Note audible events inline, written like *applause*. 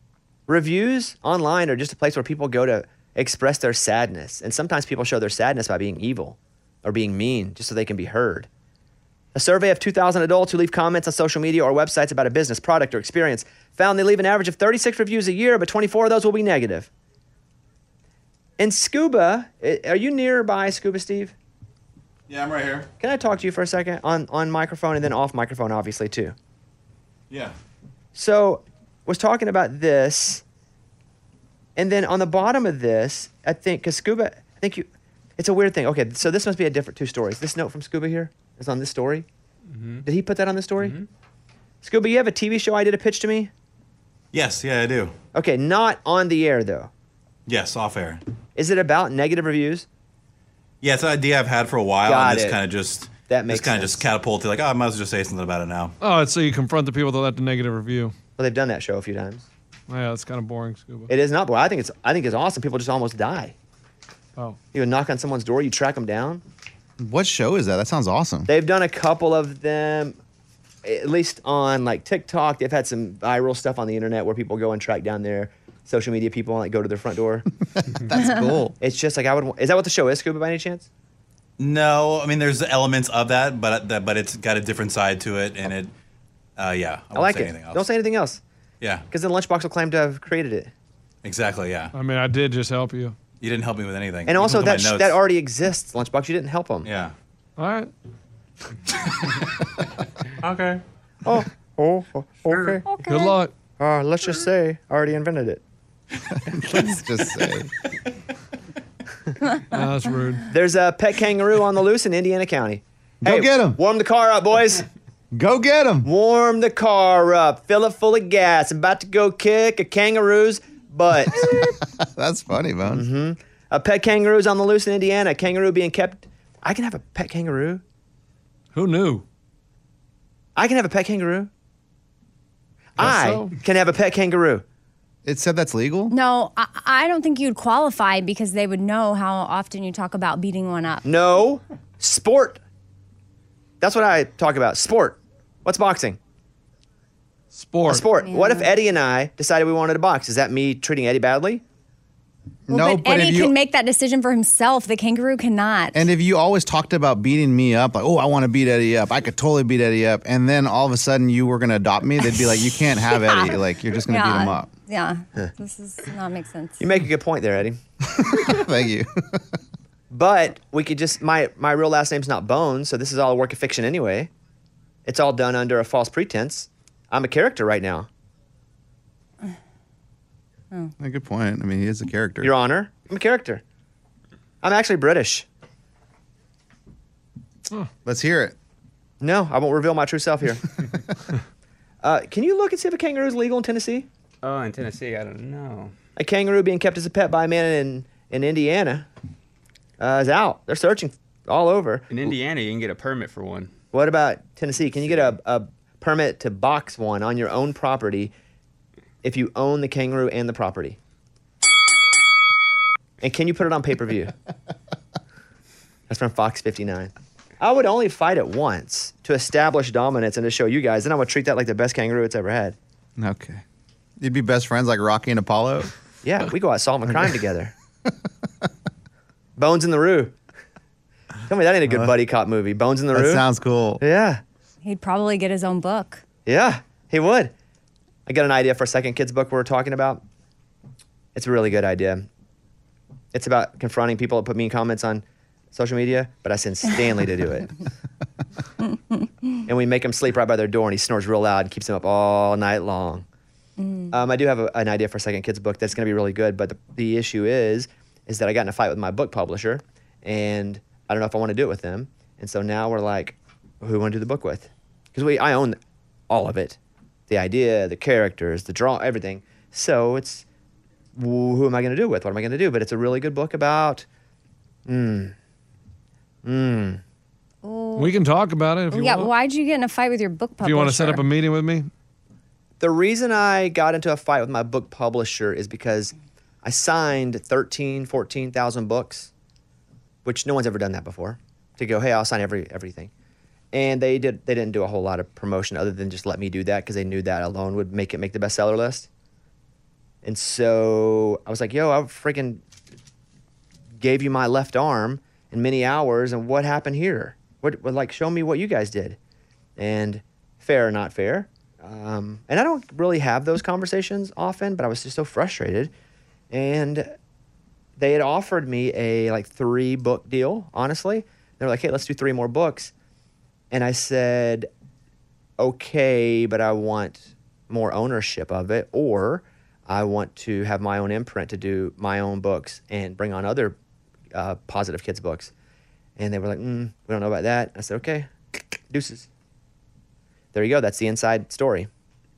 Reviews online are just a place where people go to express their sadness, and sometimes people show their sadness by being evil or being mean, just so they can be heard. A survey of 2,000 adults who leave comments on social media or websites about a business, product, or experience found they leave an average of 36 reviews a year, but 24 of those will be negative. In scuba, i- are you nearby scuba, Steve? Yeah, I'm right here. Can I talk to you for a second on, on microphone and then off microphone, obviously, too? Yeah. So, was talking about this, and then on the bottom of this, I think because scuba, I think you, it's a weird thing. Okay, so this must be a different two stories. This note from scuba here is on this story. Did he put that on the story? Scuba, you have a TV show I did a pitch to me. Yes, yeah, I do. Okay, not on the air though. Yes, off air. Is it about negative reviews? Yeah, it's an idea I've had for a while, Got and it. this kind of just That makes this kind of sense. just catapulted. Like, oh, I might as well just say something about it now. Oh, it's so you confront the people that left a negative review. Well, they've done that show a few times. Yeah, it's kind of boring, Scuba. It is not boring. I think it's I think it's awesome. People just almost die. oh, You knock on someone's door, you track them down. What show is that? That sounds awesome. They've done a couple of them, at least on like TikTok. They've had some viral stuff on the internet where people go and track down their social media people and like go to their front *laughs* door. That's cool. it's just like I would. wa- Is that what the show is, Scuba, by any chance? No, I mean, there's elements of that, but that, but it's got a different side to it, and it, uh, yeah, I, I like say it. Anything else. Don't say anything else, Yeah, because then Lunchbox will claim to have created it. exactly. Yeah, I mean, I did just help you. you didn't help me with anything. And You also looked at that my sh- notes. that already exists, Lunchbox. You didn't help them. Yeah. All right. Okay. Oh, oh, oh, okay. Okay. Good luck. Uh, let's just say I already invented it. Let's *laughs* just say. Nah, *laughs* that's rude. There's a pet kangaroo on the loose in Indiana County. Go get 'em. Warm the car up, boys. Go get him. Warm the car up. Fill it full of gas. About to go kick a kangaroo's butt. That's funny, Bone. a pet kangaroo's on the loose in Indiana. Kangaroo being kept. I can have a pet kangaroo. Who knew? I can have a pet kangaroo. I so. can have a pet kangaroo. It said that's legal? No, I, I don't think you'd qualify because they would know how often you talk about beating one up. No, sport. That's what I talk about. Sport. What's boxing? Sport. Sport. What if Eddie and I decided we wanted to box? Is that me treating Eddie badly? no, but, if Eddie you can make that decision for himself. The kangaroo cannot. and if you always talked about beating me up, like, oh, I want to beat Eddie up, I could totally beat Eddie up, and then all of a sudden you were gonna adopt me, they'd be like, you can't *laughs* have Eddie, like you're just gonna beat him up. Yeah, this does not make sense. You make a good point there, Eddie. *laughs* Thank you. But we could just my my real last name's not Bones, so this is all a work of fiction anyway. It's all done under a false pretense. I'm a character right now, Good point. I mean, he is a character. Your Honor. I'm a character. I'm actually British. Let's hear it. No, I won't reveal my true self here. uh, can you look and see if a kangaroo is legal in Tennessee? Oh, in Tennessee, I don't know. A kangaroo being kept as a pet by a man in in Indiana uh, is out. They're searching all over. In Indiana, you can get a permit for one. What about Tennessee? Can you get a, a permit to box one on your own property if you own the kangaroo and the property? And can you put it on pay per *laughs* view? That's from Fox 59. I would only fight it once to establish dominance and to show you guys. Then I would treat that like the best kangaroo it's ever had. Okay. You'd be best friends like Rocky and Apollo. Yeah, we go out *laughs* solving crime together. Bones in the Roo. Tell me that ain't a good buddy cop movie. Bones in the Roo. Uh, That sounds cool. yeah. He'd probably get his own book. Yeah, he would. I got an idea for a second kids book we we're talking about. It's a really good idea. It's about confronting people that put mean comments on social media, but I send Stanley to do it. and we make him sleep right by their door, and he snores real loud and keeps him up all night long. Um, I do have a, an idea for a second kids book that's going to be really good, but the, the issue is, is that I got in a fight with my book publisher, and I don't know if I want to do it with them. And so now we're like, who want to do the book with? Because we, I own all of it, the idea, the characters, the draw, everything. So it's, wh- who am I going to do it with? What am I going to do? But it's a really good book about. We can talk about it if you Yeah, want. why'd you get in a fight with your book publisher? if you want to set up a meeting with me, The reason I got into a fight with my book publisher is because I signed 13, 14,000 books, which no one's ever done that before, to go, hey, I'll sign every everything. And they did they didn't do a whole lot of promotion other than just let me do that because they knew that alone would make it make the bestseller list. And so I was like, yo, I freaking gave you my left arm in many hours and what happened here? What, what like show me what you guys did. And fair or not fair. Um, and I don't really have those conversations often, but I was just so frustrated. And they had offered me a like three book deal, honestly. They were like, hey, let's do three more books. And I said, okay, but I want more ownership of it, or I want to have my own imprint to do my own books and bring on other uh, positive kids' books. And they were like, mm, we don't know about that. I said, okay, deuces. There you go. That's the inside story.